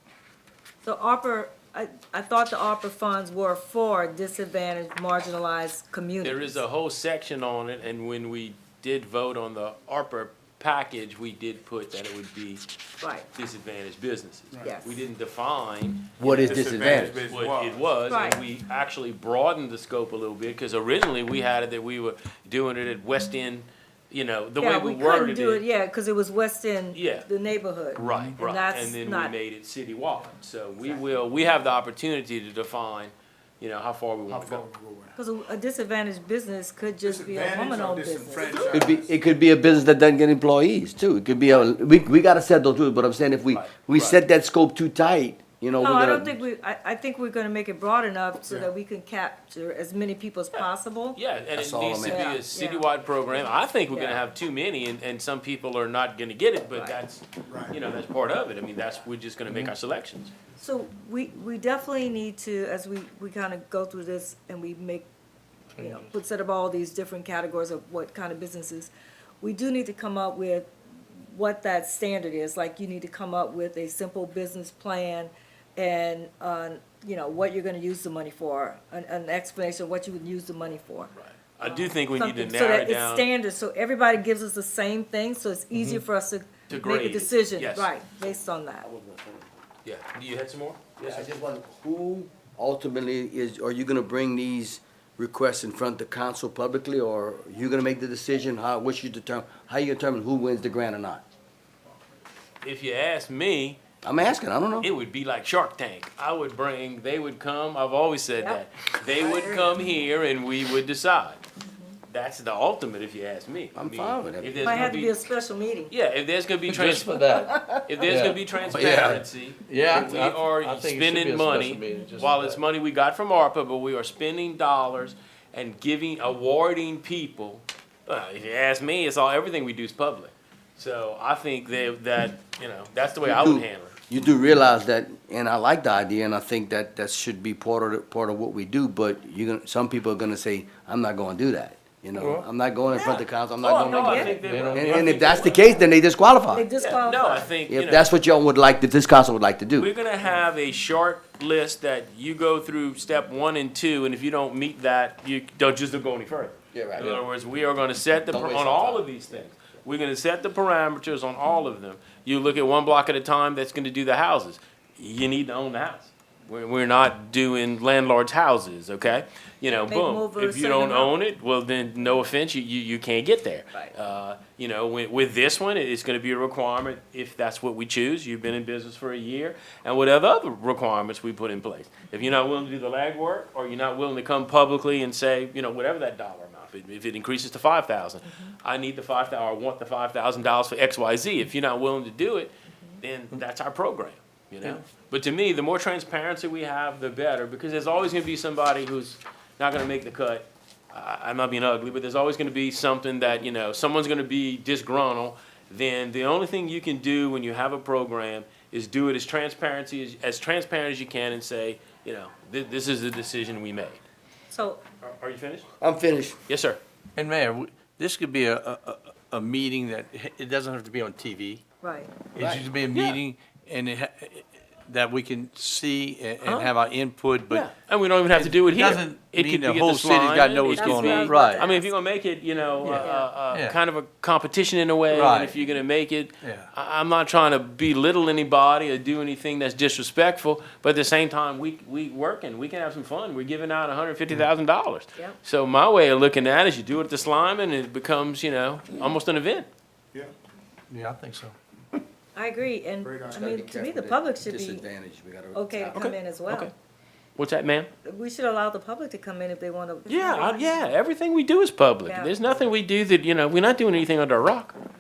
So ARPA, I, I thought the ARPA funds were for disadvantaged, marginalized communities. There is a whole section on it, and when we did vote on the ARPA package, we did put that it would be Right, disadvantaged businesses. Yes. We didn't define What is Disadvantage disadvantage? what it was, and Right. we actually broadened the scope a little bit, because originally we had it that we were doing it at West End, you know, the way yeah, we we couldn't worded do it, it. yeah, cause it was West End, Yeah. the neighborhood. Right, And right, that's and then we not- made it citywide, so we will, we have the opportunity to define, you know, how far we How want to far go. we go with it. Cause a a disadvantaged business could just be a Disadvantage or woman-owned business. disenfranchised? It be, it could be a business that doesn't get employees too. It could be a, we, we gotta set those rules, but I'm saying if we, Right, we right. set that scope too tight, you know, we're No, I gonna. don't think we, I, I think we're gonna make it broad enough so that we can capture as many people as possible. Yeah, and That's it all needs I'm to be after. a citywide program. I think we're gonna Yeah. have too many and, and some people are not gonna get it, but Right. Mm-hmm. that's, Right. you know, that's part of it. I mean, that's, we're just gonna make our selections. So we, we definitely need to, as we, we kind of go through this and we make, you know, put set up all these different categories of what kind of businesses, we do need to come up with what that standard is, like you need to come up with a simple business plan and, uh, you know, what you're gonna use the money for, an, an explanation of what you would use the money for. I do think we need to Something, so narrow it that it's down. Mm-hmm. standard, so everybody gives us the same thing, so it's easier for us to make grade a it, decision, yes. right, based on that. Yeah, do you had some more? Yeah, I just want, who ultimately is, are you gonna bring these requests in front of the council publicly, or you gonna make the decision, how, what's your determine, how you determine who wins the grant or not? If you ask me, I'm asking, I don't know. it would be like Shark Tank. I would bring, they would come, I've always said that. Yep. They would agree. come here and we would decide. Mm-hmm. That's the ultimate if you ask me. I I'm mean, fine with it. if there's Might gonna have to be a special meeting. Yeah, if there's gonna be Just trans, for that. if there's Yeah. gonna be transparency. Yeah. We I- I- I are think it should be a spending special money, meeting just while for it's that. money we got from ARPA, but we are spending dollars and giving, awarding people. Well, if you ask me, it's all, everything we do is public. So I think that, that, you know, that's the way I would handle it. You do realize that, and I like the idea, and I think that that should be part of, the- part of what we do, but you're gonna, some people are gonna say, I'm not gonna do that, you know? Well- I'm not going in front of the council, I'm Oh, not no, gonna I make think They that- don't- And, I and if think that's the that- case, then they disqualify. They Yeah, disqualify. No, I think, you If know, that's what y'all would like, if this council would like to we're do. gonna have a short list that you go through step one and two, and if you don't meet that, you don't, just don't go any further. Yeah, right. In other words, we are gonna set the, Don't par- waste on our all time. of these things, we're gonna set the parameters on all of them. You look at one block at a time, that's gonna do the houses. You need to own the house. We're, we're not doing landlord's houses, okay? You know, Make boom, move or if you send don't them out. own it, well, then, no offense, you, you, you can't get there. Right. Uh, you know, with, with this one, it's gonna be a requirement, if that's what we choose, you've been in business for a year, and whatever other requirements we put in place. If you're not willing to do the legwork, or you're not willing to come publicly and say, you know, whatever that dollar amount, if, if it increases to five thousand, I need the five thou, or I want the five thousand dollars for X, Y, Z, if you're not willing to do it, then that's our program, you know? But to me, the more transparency we have, the better, because there's always gonna be somebody who's not gonna make the cut. I, I'm not being ugly, but there's always gonna be something that, you know, someone's gonna be disgruntled. Then the only thing you can do when you have a program is do it as transparency, as, as transparent as you can and say, you know, thi- this is the decision we made. So, Are, are you finished? I'm finished. Yes, sir. And Mayor, w- this could be a, a, a- a meeting that, it doesn't have to be on TV. right. It should be a meeting and it, ha- that we can see a- and have our input, Yeah, but and we don't even have to do it here. doesn't It mean could the be at whole city's Swan, gotta know it what's could going on. be- Right. I mean, if you're gonna make it, you know, uh, Yeah. uh, Yeah. kind of a competition in a way, and Right. if you're gonna make it, Yeah. I, I'm not trying to belittle anybody or do anything that's disrespectful, but at the same time, we we working, we can have some fun. We're giving out hundred fifty thousand dollars. Yep. So my way of looking at it is, you do it at the slime, and it becomes, you know, almost an event. Yeah. yeah, I think so. I agree, and, Very nice. I mean, to me, the public should be Disadvantage, we gotta. okay to come in as well. okay. What's that, ma'am? We should allow the public to come in if they want to. Yeah, I, yeah. Everything we do is public. Yeah. There's nothing we do that you know we're not doing anything under a rock.